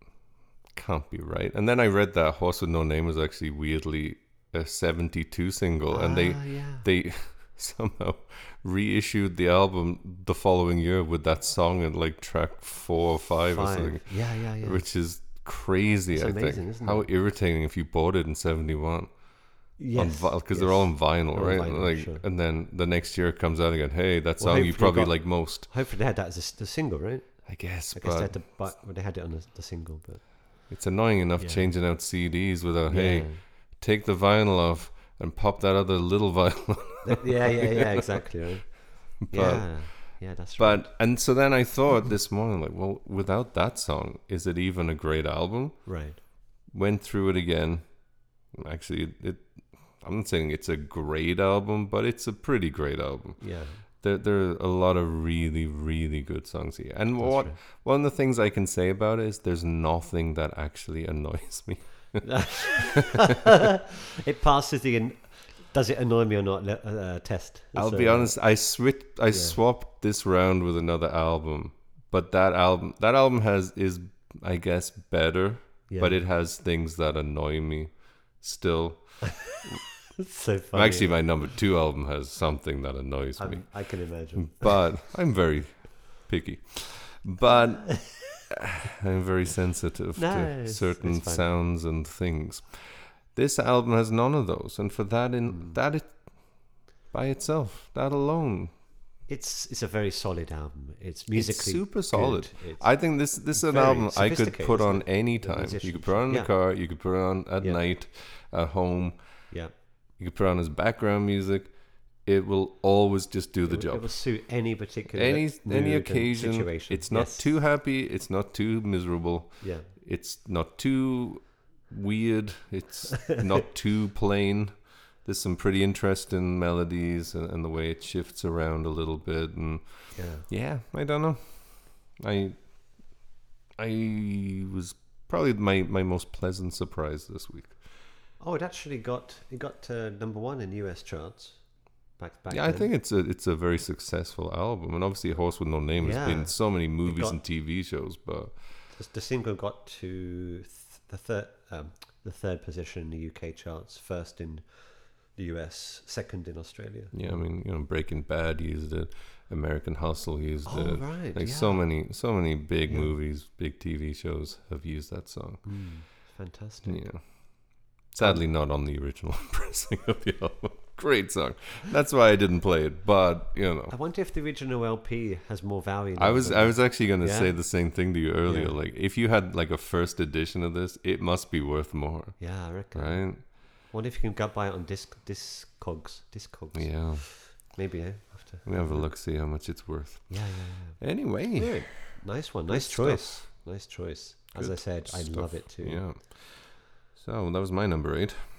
can't be right. And then I read that Horse with No Name was actually weirdly a 72 single, and they, Ah, yeah. they somehow reissued the album the following year with that song at like track four or five, or Five. something, Yeah, yeah, yeah. which is crazy, I amazing, think. isn't How irritating if you bought it in 71 on yes. because they're yes. all on vinyl, They're right? all vinyl, like, sure. and then the next year it comes out again. Hey, that Well, song you hopefully probably got- like most, Hopefully they had that as a, s- the single, right? I guess. I guess but they had to buy, well, they had it on the, the single, but it's annoying enough Yeah. changing out CDs without hey, Yeah. take the vinyl off and pop that other little vinyl. on." yeah, yeah, yeah, exactly. Right? yeah, yeah, that's right. but and so then I thought this morning, like, well, without that song, is it even a great album? Right. Went through it again. Actually, it. it I'm not saying it's a great album, but it's a pretty great album. Yeah. there there are a lot of really really good songs here and what right. one of the things i can say about it is there's nothing that actually annoys me It passes the. In- does it annoy me or not? le- Uh, test. i'll So, be honest i switch i swapped this round with another album but that album that album has is i guess better but Yeah. it has things that annoy me still It's so funny. actually my number two album has something that annoys me I'm, Oh, I can Hmm. imagine. but i'm very picky but i'm very sensitive No, to it's- certain it's fine. sounds and things this album has none of those and for that in Hmm. that it by itself that alone It's it's a very solid album. it's It's musically super good. solid It's- i think this this is an very album i could sophisticated, put on isn't any time you could musicians. put it on in the Yeah. car you could put it on at Yeah. night at home yeah. you could put it on as background music it will always just do the job It will suit any particular any mood any and occasion situation. it's not Yes. too happy it's not too miserable Yeah. it's not too weird it's not too plain there's some pretty interesting melodies and, and the way it shifts around a little bit and Yeah. yeah i don't know i i was probably my my most pleasant surprise this week Oh, it actually got it got to number one in U.S. charts. Back back. yeah i then. think it's a it's a very successful album and obviously horse with no name has been Yeah. in so many movies got- and tv shows but The- The single got to th- the third um, the third position in the UK charts, first in the US, second in Australia. Yeah, I mean, you know, Breaking Bad used it, American Hustle used Oh, it. right, Like so many, so many big movies, big TV shows have used that song. Fantastic. Yeah. Sadly, not on the original pressing of the album. Great song. That's why I didn't play it. But you know, I wonder if the original LP has more value. I was I was actually gonna Yeah. say the same thing to you earlier. Yeah. Like, if you had like a first edition of this, it must be worth more, yeah, I reckon. right? Wonder if you can go buy it on disc discogs discogs. Yeah. Maybe eh? after. We have a look, see how much it's worth. Yeah, yeah, yeah. Anyway, Nice one. Nice stuff. choice. Nice choice. As I Good said, I love it too. yeah. So that was my number eight.